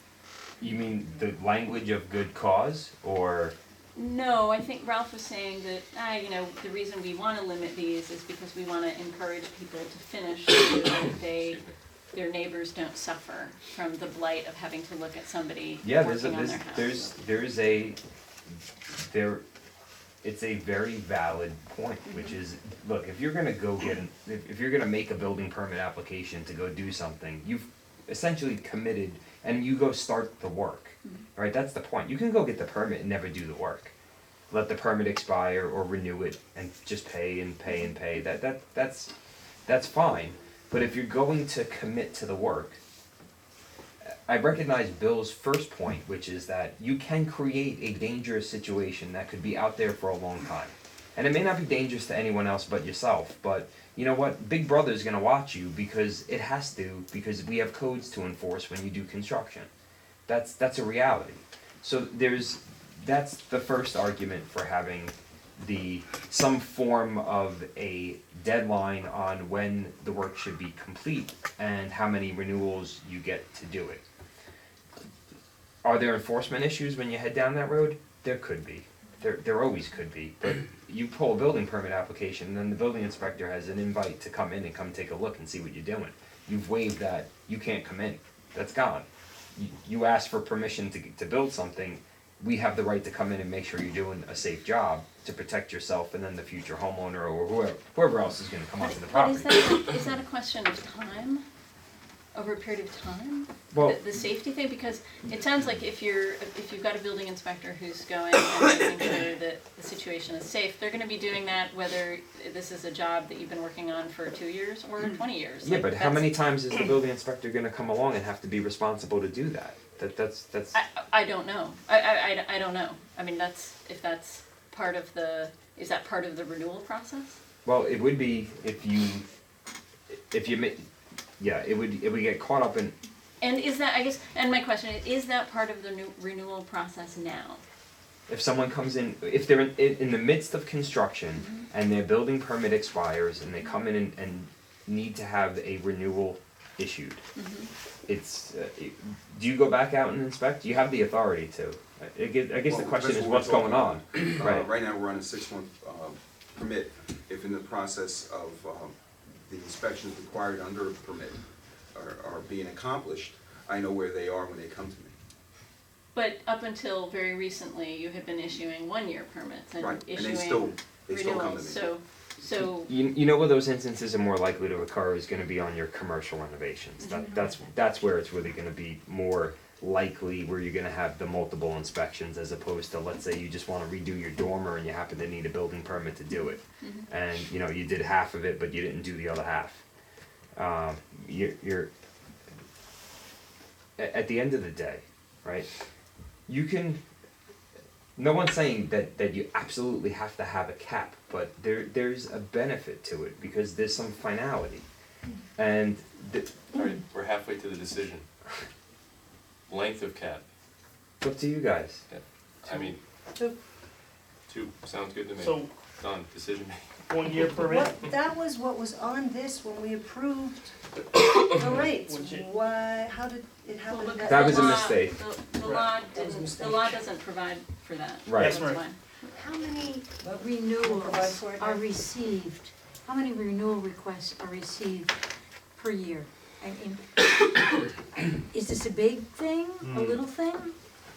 You mean the language of good cause, or No, I think Ralph was saying that, ah, you know, the reason we wanna limit these is because we wanna encourage people to finish so that they, their neighbors don't suffer from the blight of having to look at somebody yeah, working on there's a, their house. there's there's there is a there, it's a very valid point, Mm-hmm. which is look if you're gonna go get an, if, if you're gonna make a building permit application to go do something, you've essentially committed and you go start the work, Mm-hmm. right? That's the point. You can go get the permit and never do the work. Let the permit expire or renew it and just pay and pay and pay. That that that's that's fine. But if you're going to commit to the work, I recognize Bill's first point, which is that you can create a dangerous situation that could be out there for a long time. And it may not be dangerous to anyone else but yourself, but you know what? Big Brother is going to watch you because it has to, because we have codes to enforce when you do construction. That's that's a reality. So there's that's the first argument for having the some form of a deadline on when the work should be complete and how many renewals you get to do it. Are there enforcement issues when you head down that road? There could be. There there always could be. But you pull a building permit application and then the building inspector has an invite to come in and come take a look and see what you're doing. You've waived that, you can't come in. That's gone you- you ask for permission to, to build something, we have the right to come in and make sure you're doing a safe job to protect yourself and then the future homeowner or whoever, whoever else is gonna come onto the But is property. that, is that a question of time, over a period of time? Well- The, the safety thing, because it sounds like if you're, if you've got a building inspector who's going and making sure that the situation is safe, they're gonna be doing that whether this is a job that you've been working on for two years or twenty years. Mm. Yeah, Like, but how that's- many times is the building inspector gonna come along and have to be responsible to do that? That, that's, that's, I, I don't know, I, I, I, I don't know, I mean, that's, if that's part of the, is that part of the renewal process? well, it would be if you, if you ma- yeah, it would, it would get caught up in, And is that, I guess, and my question is, is that part of the new renewal process now? if someone comes in, if they're in, in, in the midst of construction and their building permit expires and they come in and, and need to have a renewal issued, it's, uh, it- do you go back out and inspect? You have the authority to. I, I guess, I guess the Well, question that's is what what's we're talking going on, Uh, right? Right now, we're on a six-month uh, permit. If in the process of um, the inspections required under a permit are are being accomplished, I know where they are when they come to me. But up until very recently, you had been issuing one-year permits and Right, and issuing they still, they still come to renewals, me. so, so, You, you know where those instances are more likely to occur is gonna be on your commercial renovations. That, that's, that's where it's really gonna be more likely where you're gonna have the multiple inspections as opposed to, let's say, you just wanna redo your dormer and you happen to need a building permit to do it. And, you know, you did half of it, but you didn't do the other half. Um, you're, you're, a- at the end of the day, right? You can no one's saying that, that you absolutely have to have a cap, but there there's a benefit to it because there's some finality. And th- All right, we're halfway to the decision. Length of cap, it's up to you guys. I mean, The- two, sounds good to me. So, Done, decision made. one year permit, What, that was what was on this when we approved the rates. Which it- Why, how did it happen? well, the, that- That the was a law- mistake. The, the Right. law That was a didn't, the mistake. law doesn't provide for that. Right. That's right. why. How many Provide renewals for it, are yeah. received? How many renewal requests are received per year? I mean, is this a big thing, a little thing,